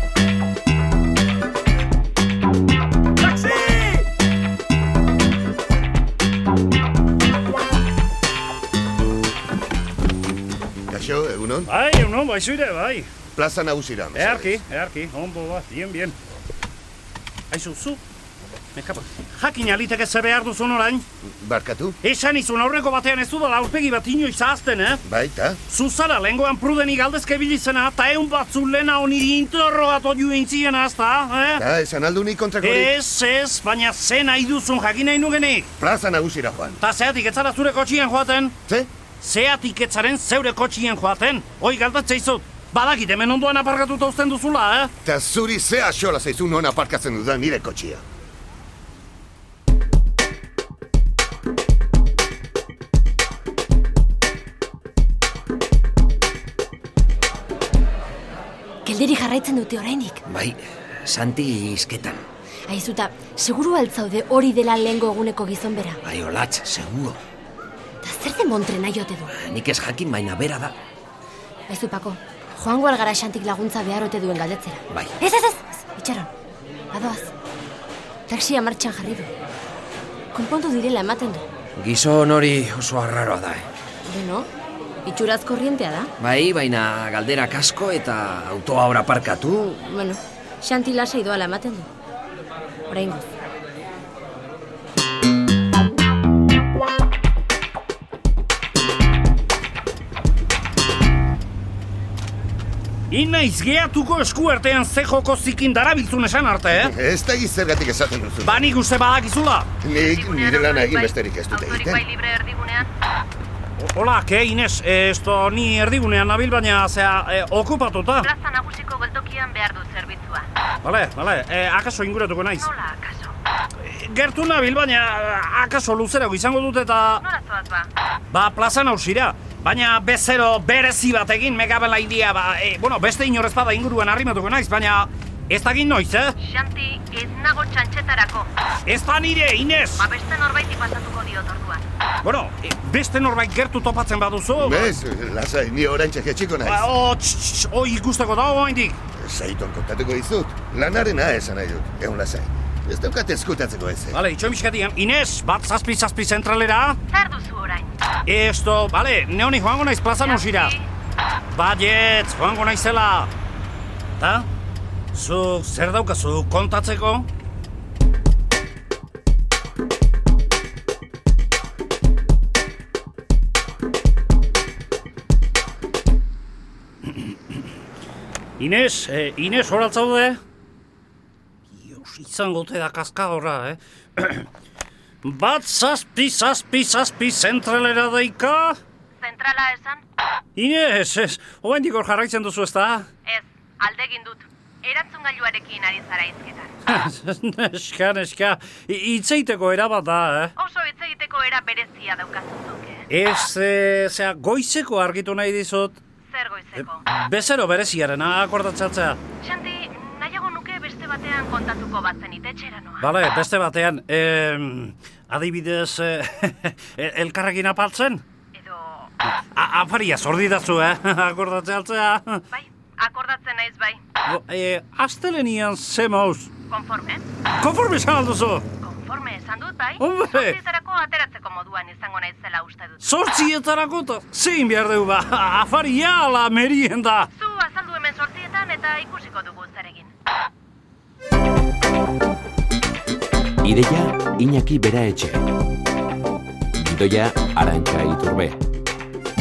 Kaixo, egunon? Bai, no, bai, zuire, bai. Plaza nagusira. mesedez. Earki, earki, ondo bat, ba, bien, bien. Aizu, zu? Mekapa. Jakin aliteke ze behar duzun orain? Barkatu? Esan izun aurreko batean ez dudala aurpegi bat inoiz ahazten, eh? Baita? Zuzara, lengoan prudeni galdezke bilizena, eta eun batzu lehena honi interrogatu ju intzien azta, eh? Ta, esan aldu ni kontrakorik? Ez, ez, baina ze nahi duzun jakin nahi nugenik. Plaza nagusira joan. Ta zeatik etzara zure kotxien joaten? Ze? Zeatik etzaren zeure kotxien joaten? Hoi galdatze izut, badakit hemen ondoan aparkatuta uzten duzula, eh? Ta zuri ze axola zaizun hona parkatzen dudan nire kotxia. Gelderi jarraitzen dute orainik. Bai, Santi izketan. Aizuta, seguru altzaude hori dela lehengo eguneko gizon bera. Bai, olatz, seguro. Eta zer den montre nahi ote du? Nik ez jakin baina bera da. Aizu, Pako, joango algara xantik laguntza behar ote duen galdetzera. Bai. Ez, ez, ez, ez, itxaron. Adoaz. Taxia martxan jarri du. Konpontu direla ematen du. Gizon hori oso arraroa da. Eh? Beno, itxuraz korrientea da. Bai, baina galdera kasko eta autoa ora parkatu. Bueno, xanti lasai doala ematen du. Oraingo. Inaiz geatuko eskuartean ze joko zikin darabiltzun esan arte, eh? Ez da gizergatik esaten duzu. Ba nik uste badakizula. Nik nire lana egin besterik ez dut egiten. bai. libre erdigunean. O- Hola, ke Ines, eh, esto ni erdigunean nabil baina, zea, eh, okupatuta. Plaza nagusiko geltokian behar dut zerbitzua. Bale, bale, eh, akaso inguratuko naiz. Nola, akaso? Gertu nabil baina, eh, akaso luzerago izango dut eta... Nola zoaz ba? Ba, plazan ausira. Baina bezero berezi batekin megabela india, ba, eh, bueno, beste inorrez bada inguruan arrimatuko naiz, baina... Ez da noiz, eh? Xanti, ez nago txantxetarako. Ez da nire, Ines! Ba beste norbaiti pasatuko diot orduan. Bueno, eh, beste norbait gertu topatzen baduzu... Bez, lasai, ni orain txeketxiko Ba, naiz. o, tx, tx, o, ikusteko da oaindik. Zaiton kontatuko dizut. Lanarena esan nahi dut, egun lasai. Ez daukat ezkutatzeko ez. eh? Bale, itxo miskatian, Inez, bat zazpi zazpi zentralera. Zer duzu orain? Esto, bale, neoni joango naiz plazan usira. Baiet, joango naizela. Ta? Zu, zer daukazu kontatzeko? Inez, eh, Inez, horatzaude? Dios, izango te da kaskadorra, eh? Bat zazpi, zazpi, zazpi zentralera daika? Zentrala esan? Inez, ez, oaindik hor jarraitzen duzu ez da? Ez, aldegin dut. Erantzungailuarekin ari zara izketan. neska, neska, I- itzeiteko erabat da, eh? Oso hitz egiteko era berezia daukazuzuk, eh? Ez, e, zera, goizeko argitu nahi dizut, Zer goizeko. bezero bereziaren akordatzatzea. Xanti, nahiago nuke beste batean kontatuko batzen itetxera noa. Bale, beste batean, em, adibidez, eh, elkarrekin apaltzen? Edo, A, afaria zordidazu, eh, akordatzatzea. bai, akordatzen naiz bai. Bo, e, astelenian zemauz, Konforme? konforme zan alduzu, Konforme esan dut, bai? Hombre! Zortzietarako ateratzeko moduan izango naizela uste dut. zortzietarako eta zein behar dugu ba, afaria ala merienda. Zu azaldu hemen sortzietan eta ikusiko dugu zaregin. Ideia Iñaki Bera Etxe. Gidoia Arantxa Iturbea.